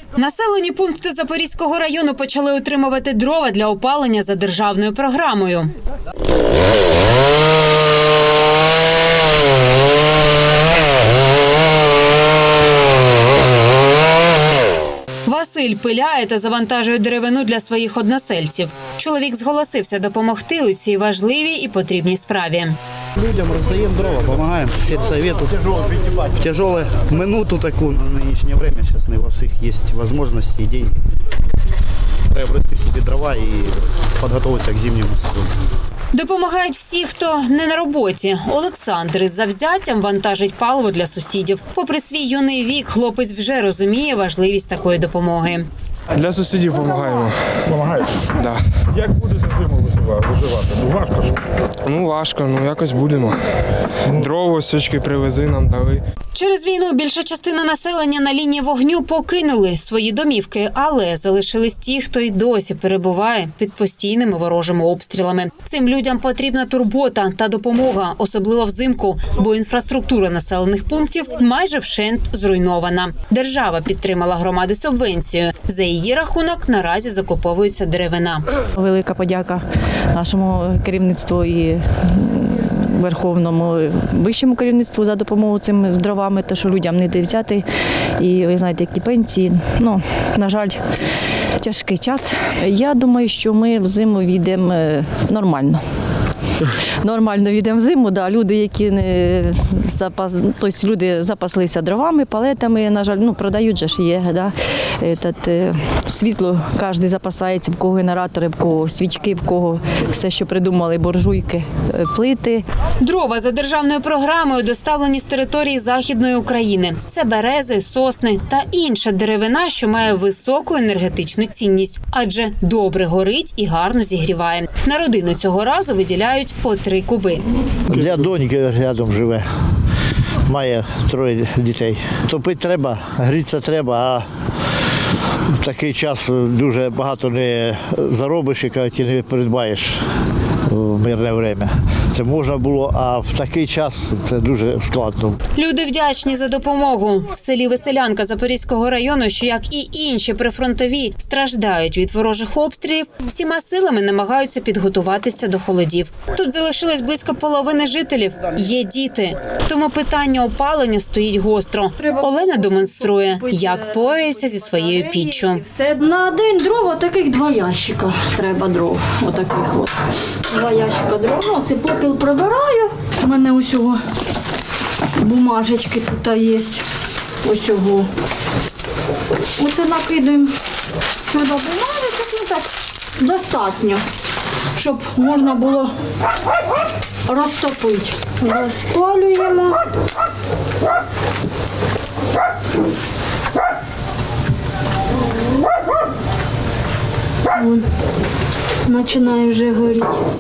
Населені пункти Запорізького району почали отримувати дрова для опалення за державною програмою. Василь пиляє та завантажує деревину для своїх односельців. Чоловік зголосився допомогти у цій важливій і потрібній справі. Людям роздаємо дрова, допомагаємо сельсовету. В тяжелую минуту таку на нынешнее время, сейчас не во всех есть возможности и деньги. Приобрести себе дрова и подготовиться к зимнему сезону. Допомагають всі, хто не на роботі. Олександр із завзяттям вантажить паливо для сусідів. Попри свій юний вік, хлопець вже розуміє важливість такої допомоги. Для сусідів допомагаємо. Помагаєте? Да. Як будете зиму виживати? Ну важко. Ну якось будемо. Дрова, сучки привезли, нам дали. Через війну більша частина населення на лінії вогню покинули свої домівки, але залишились ті, хто й досі перебуває під постійними ворожими обстрілами. Цим людям потрібна турбота та допомога, особливо взимку, бо інфраструктура населених пунктів майже вщент зруйнована. Держава підтримала громади субвенцією. За її рахунок наразі закуповується деревина. Велика подяка нашому керівництву і верховному вищому керівництву за допомогу цими з дровами, те, що людям не де взяти. І ви знаєте, які пенсії. Ну, на жаль, тяжкий час. Я думаю, що ми взиму зиму війдемо е, нормально. Нормально війдемо в зиму, да. люди, які не запас, тобто люди запаслися дровами, палетами, на жаль, ну продають же ж є. Да. Этот, е, світло кожен запасається, в кого генератори, в кого свічки, в кого все, що придумали, буржуйки, е, плити. Дрова за державною програмою доставлені з території західної України. Це берези, сосни та інша деревина, що має високу енергетичну цінність, адже добре горить і гарно зігріває. На родину цього разу виділяють по три куби. Для доньки рядом живе. Має троє дітей. Топити треба, грітися треба, а в такий час дуже багато не заробиш кажуть, і не придбаєш в мирне время. Це можна було, а в такий час це дуже складно. Люди вдячні за допомогу в селі Веселянка Запорізького району, що як і інші прифронтові страждають від ворожих обстрілів, всіма силами намагаються підготуватися до холодів. Тут залишилось близько половини жителів. Є діти, тому питання опалення стоїть гостро. Олена демонструє, як порається зі своєю піччю. Все на день дров, таких два ящика треба дров. Отаких от. Два ящика дров. Ну, це попіл прибираю. У мене усього бумажечки тут є. Усього. Оце накидаємо сюди бумажечок, ну так достатньо, щоб можна було розтопити. Розпалюємо. Починає вже горіти.